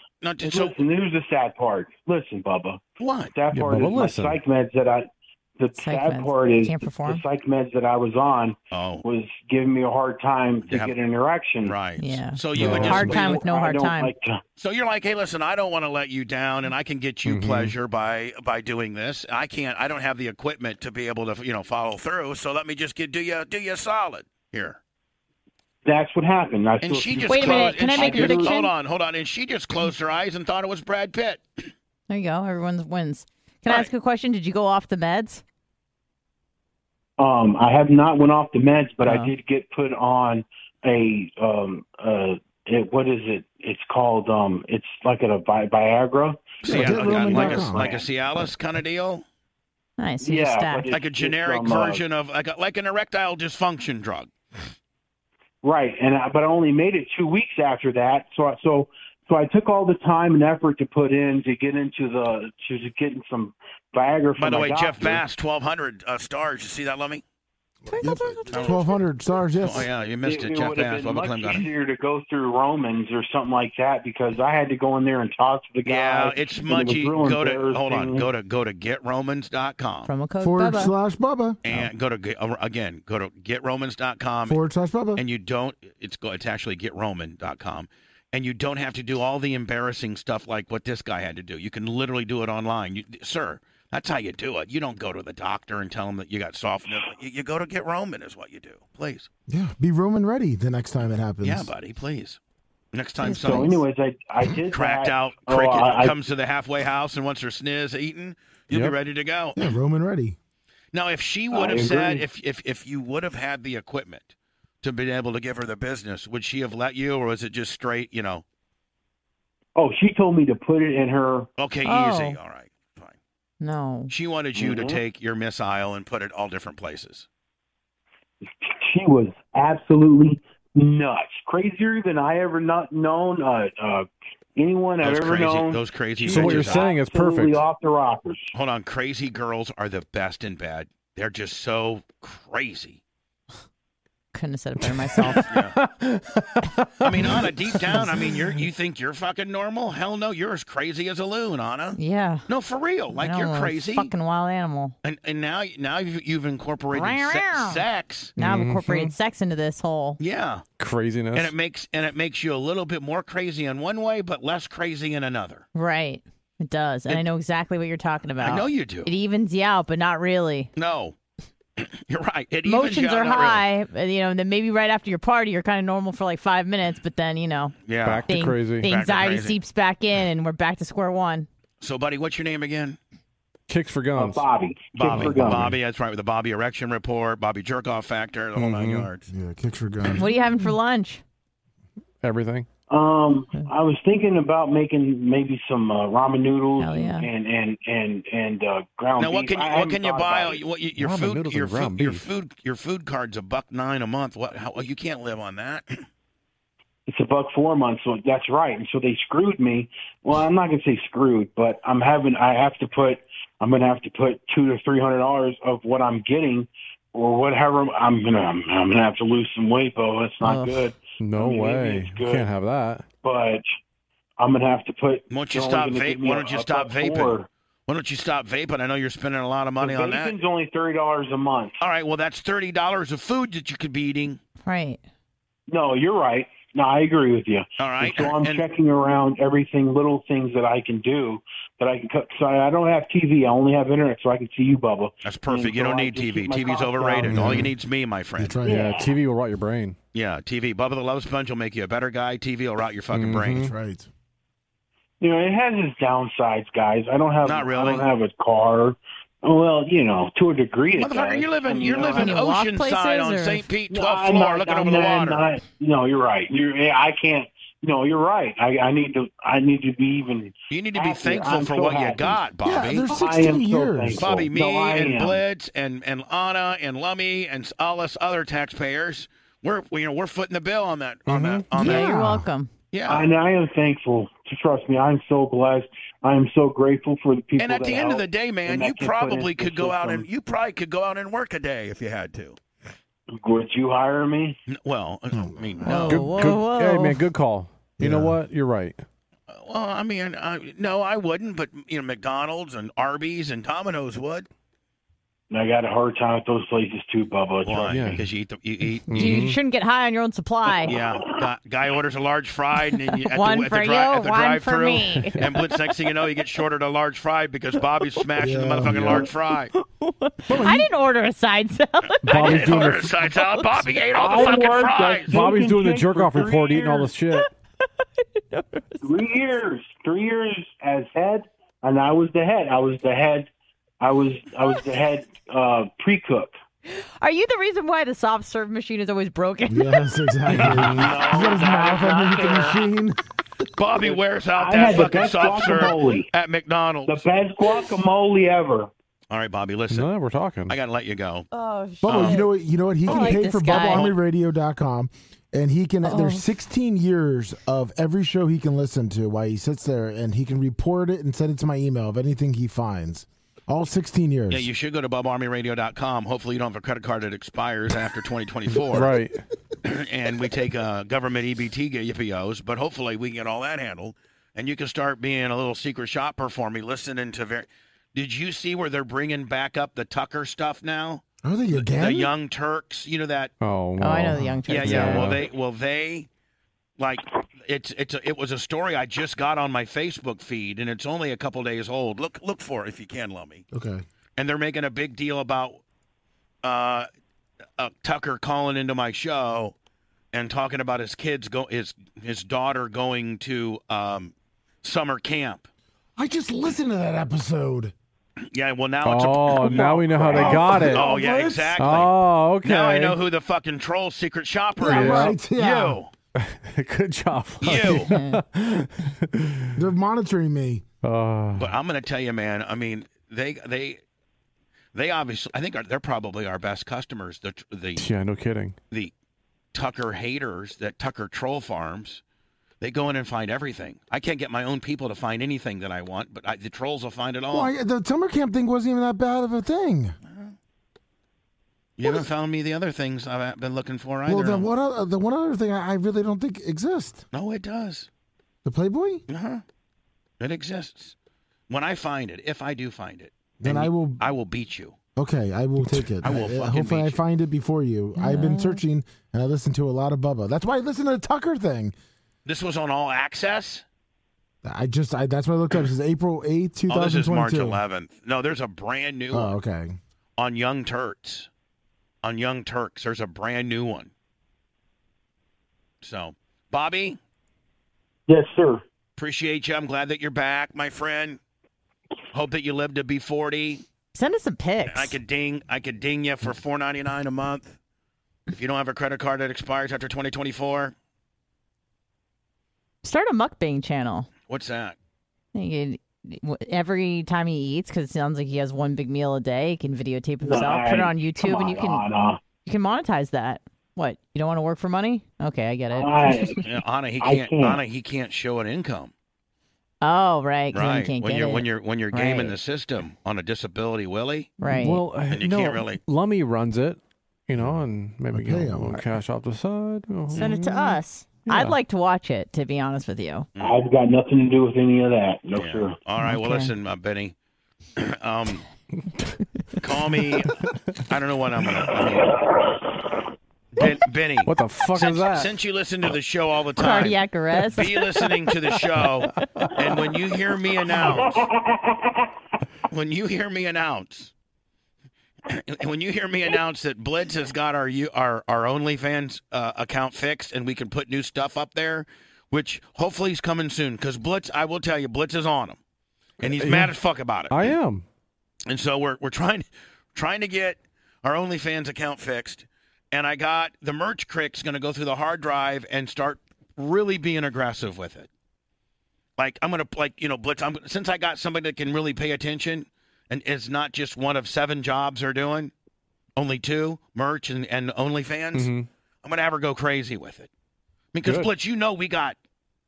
not to, so Listen, here's the sad part. Listen, Bubba. what? That Yeah, part Bubba, is my listen. psych meds that I. The Psych sad meds. part is Can't the perform. psych meds that I was on Oh, was giving me a hard time to Yeah. get an erection. right. Yeah. So you No. would just Hard be- time with no I hard don't time. like uh, to- So you're like, hey, listen, I don't want to let you down, and I can get you Mhm. Mm-hmm. pleasure by by doing this. I can't. I don't have the equipment to be able to, you know, follow through. So let me just get do you do you a solid here. that's what happened. I And feel- she just Wait a minute, closed- can and I she make a just- prediction? Hold on, hold on. And she just closed her eyes and thought it was Brad Pitt. There you go. Everyone wins. Can I Right. ask a question? Did you go off the meds? um, I have not went off the meds, but Oh. I did get put on a um uh it, what is it? It's called um it's like a Vi- Viagra. Yeah, See, get like, a, Roman like, a, back on. like a Cialis kind of deal, Nice. So you're Yeah, but stacked. it- like a it's generic from, uh, version of like a, like an erectile dysfunction drug. Right, and I, but I only made it two weeks after that. So I, so so I took all the time and effort to put in to get into the to, to getting some Viagra. From By the my way, Jeff doctor. Bass, twelve hundred uh, stars. You see that, Lummy? Twinkle, twinkle, twinkle. Twelve hundred stars. Yes. Oh yeah, you missed it, it Jeff would have Bass. been Bubba Clem much got it. easier to go through Romans or something like that because I had to go in there and talk to the guy. Yeah, it's and it much. was e- real Go to hold on. embarrassing. Go to go to getromans.com Promo code Forward Bubba. slash Bubba. and go to ge- uh, again go to getromans.com Forward slash Bubba. and you don't. It's go. It's actually getroman.com. And you don't have to do all the embarrassing stuff like what this guy had to do. You can literally do it online, you, sir. That's how you do it. You don't go to the doctor and tell him that you got soft. nipple. You, you go to get Roman is what you do. Please, Yeah. Be Roman ready the next time it happens. yeah, buddy. Please, next time. Please, something. So, anyways, I I did cracked that. out Oh, cricket I- I- comes to the halfway house and once her sniz eaten you'll Yep. be ready to go Yeah, Roman ready. now if she would have I agree. said if, if if you would have had the equipment to be able to give her the business would she have let you or was it just straight you know Oh, she told me to put it in her. okay Oh. easy all right fine No. She wanted you Mhm. to take your missile and put it all different places. she was absolutely nuts, crazier than I ever not known uh, uh, anyone I've Those ever crazy, known. those crazy. So what you're bitches are- saying is Absolutely perfect. off the rockers. Hold on, crazy girls are the best in bed. They're just so crazy. Couldn't have said it better myself. I mean, Anna, deep down, I mean, you're you think you're fucking normal? Hell no, you're as crazy as a loon, Anna. yeah. No, for real. Like I you're know, a crazy. Fucking wild animal. And and now now you've, you've incorporated Rawr, se- rawr. sex. Now I've Mhm. incorporated sex into this whole. Mm-hmm. Yeah, Craziness. and it makes and it makes you a little bit more crazy in one way, but less crazy in another. Right. It does. And It- I know exactly what you're talking about. I know you do. It evens you out, but not really. No, you're right. It evens you Emotions out, are not really. high, but, you know, and then maybe right after your party, you're kind of normal for like five minutes, but then, you know, Yeah. Back to the- crazy. the Back to anxiety crazy. seeps back in and we're back to square one. So, buddy, what's your name again? Kicks for Uh, guns. Bobby, Bobby. Kick for guns. Bobby. That's right. With the Bobby erection report, Bobby jerkoff factor, the whole nine Mhm. yards. Mm-hmm. Yeah, kicks your gun. What are you having for lunch? Everything. Um, I was thinking about making maybe some uh, ramen noodles Hell yeah. and and and and uh, ground Now, what beef. can you, I what haven't can you thought buy? about it. What you, your Ramen food noodles your and food ground your beef. food your food card's a buck nine a month. What? How, you can't live on that. It's a buck four months, so that's right. And so they screwed me. Well, I'm not gonna say screwed, but I'm having I have to put I'm gonna have to put two to three hundred dollars of what I'm getting or whatever I'm gonna I'm, I'm gonna have to lose some weight, but it's not Ugh. good. No Oh, Maybe it's way. good. Can't have that. But I'm gonna have to put. Why don't you they're only stop gonna give vape? me Why a- don't you a stop buck vaping? four. Why don't you stop vaping? I know you're spending a lot of money The on that. bacon's only thirty dollars a month. All right, well that's thirty dollars of food that you could be eating. Right. No, you're right. No, I agree with you. All right, So I'm and checking around everything, little things that I can do that I can cut. So I I don't have TV. I only have internet, so I can see you, Bubba. that's perfect. You so don't I need just TV. keep my TV's costs overrated. down. All you need's me, my You friend. try Yeah, TV will rot your brain. Yeah, TV. Bubba the Love Sponge will make you a better guy. TV will rot your fucking Mm-hmm. brain. That's right. You know, it has its downsides, guys. I don't have. Not really. I don't have a car. Well, you know, to a degree. It Motherfucker, does. you're I living mean, you're you know, living I- you walk oceanside places, on or- St. Pete, No, 12th I'm floor, not- looking I'm over the not- water. not- no, you're right. You're, I can't. No, you're right. I, I need to. I need to be even. you need to be happy. thankful I'm for so what you happy. got, Bobby. Yeah, there's Oh, I am 16 so years. thankful. Bobby, me, No, I and am. Blitz, and and Anna, and Lummy, and all us other taxpayers. We're you know we're footing the bill on that on that Mm-hmm. on yeah, that. you're welcome. Yeah. And I am thankful. Trust me, I'm so blessed. I am so grateful for the people. and at that the end of help. the day, man, and you that can put probably into could go out and system. you probably could go out and work a day if you had to. Would you hire me? N- Well, I Hmm. mean, Whoa, no. Good, whoa, good- whoa. Hey man, good call. You know Yeah. what? You're right. Well, I mean, I, no, I wouldn't. But you know, McDonald's and Arby's and Domino's would. And I got a hard time at those places too, Bubba. Why? Trust Yeah. Because you eat the, you eat. You shouldn't get high on your own supply. Mm-hmm. Yeah, guy, guy orders a large fried, and then you, at One the, at for the, dri- at you, the one drive for through, me. and blitz. Next thing you know, you get shorted a large fry because Bobby's smashing the Yeah. motherfucking Yeah. large fry. I didn't order a side salad. Bobby's doing Order the, a side salad. Bobby ate all I the fucking worked at- fries. Bobby's doing the Chicken jerk off for three report, eating all years. this shit. me. Three years, three years as head, and I was the head. I was the head. I was I was the head uh, pre-cook. Are you the reason why the soft serve machine is always broken? Yes, exactly. He's got his mouth not underneath the machine. Bobby wears out I that had the fucking best soft serve guacamole. at McDonald's. The best guacamole ever. All right, Bobby, listen. No, we're talking. I gotta let you go. Oh, shit. Bubba, you know what? You know what? He I can like pay this for guy. BubbaArmyRadio.com, and he can. Uh-oh. There's 16 years of every show he can listen to while he sits there, and he can report it and send it to my email of anything he finds. All 16 years. Yeah, you should go to bubarmyradio.com. Hopefully, you don't have a credit card that expires after 2024. Right. and we take uh, government EBT YPOs, but hopefully, we can get all that handled. And you can start being a little secret shopper for me, listening to. Ver- Did you see where they're bringing back up the Tucker stuff now? Are they again? The Young Turks, you know that? Oh, Oh, I know well. the young turkey. Yeah, yeah. Yeah. Well, they, well, they, like, it's it's a, it was a story I just got on my Facebook feed, and it's only a couple days old. Look look for it if you can, Lummy. okay. and they're making a big deal about uh, uh, Tucker calling into my show and talking about his kids go his his daughter going to um, summer camp. I just listened to that episode. Yeah, well now it's Oh, a, now we know how they got it. oh yeah exactly. Oh, okay. Now I know who the fucking troll secret shopper Yeah, is. right, yeah. Good job. You, you. They're monitoring me. Uh, But I'm gonna tell you, man. I mean, they they they obviously I think are, they're probably our best customers. The the Yeah, no kidding. the Tucker haters that Tucker troll farms. They go in and find everything. I can't get my own people to find anything that I want, but I, the trolls will find it all. Well, I- the summer camp thing wasn't even that bad of a thing. you haven't found me the other things I've been looking for either. well, the I'm- one, o- the one other thing I I really don't think exists no, it does. the Playboy. Uh huh. It exists. When I find it, if I do find it, Then and I you- will- I will beat you. Okay, I will take it. I will fucking hopefully, beat I you. find it before you. I've been searching and I listened to a lot of Bubba. That's why I listened to the Tucker thing. This was on all access. I just I, that's what I looked up. This is April eighth, two Oh, this thousand is March twenty-two. 11th. No, there's a brand new one oh, okay. on Young Turks. On Young Turks, there's a brand new one. So, Bobby, Yes, sir. appreciate you. I'm glad that you're back, my friend. Hope that you live to be 40. Send us some pics. I could ding, I could ding you for 4.99 a month. If you don't have a credit card that expires after 2024, Start a mukbang channel. what's that? You could, every time he eats, because it sounds like he has one big meal a day, he can videotape himself, put it on YouTube, come and you can Anna. you can monetize that. What? You don't want to work for money? Okay, I get it. I- Yeah, Anna, he I can't. can't. Anna, he can't show an income. oh, right. 'cause then Right. You can't when get you're it. when you're when you're gaming Right. the system on a disability, Willie. right. Well, uh, And you no, can't really- Lummy runs it, you know, and maybe get a Okay, little alright. cash off the side. Send it to us. Yeah. I'd like to watch it, to be honest with you. I've got nothing to do with any of that. No, Yeah. sir. All right. Well, Okay. listen, uh, Benny. um, call me. I don't know what I'm gonna. I mean, ben, Benny. What the fuck is since, that? since you listen to the show all the time, Cardiac arrest. be listening to the show, and when you hear me announce, when you hear me announce. When you hear me announce that Blitz has got our you our our OnlyFans uh, account fixed and we can put new stuff up there, which hopefully is coming soon, because Blitz, I will tell you, Blitz is on him, and he's mad as fuck about it. I am. And so we're we're trying trying to get our OnlyFans account fixed. And I got the merch crick's going to go through the hard drive and start really being aggressive with it. Like I'm going to like you know blitz. I'm since I got somebody that can really pay attention and it's not just one of seven jobs they're doing, only two merch and and OnlyFans. Mhm. I'm going to have her go crazy with it because Good. blitz. You know we got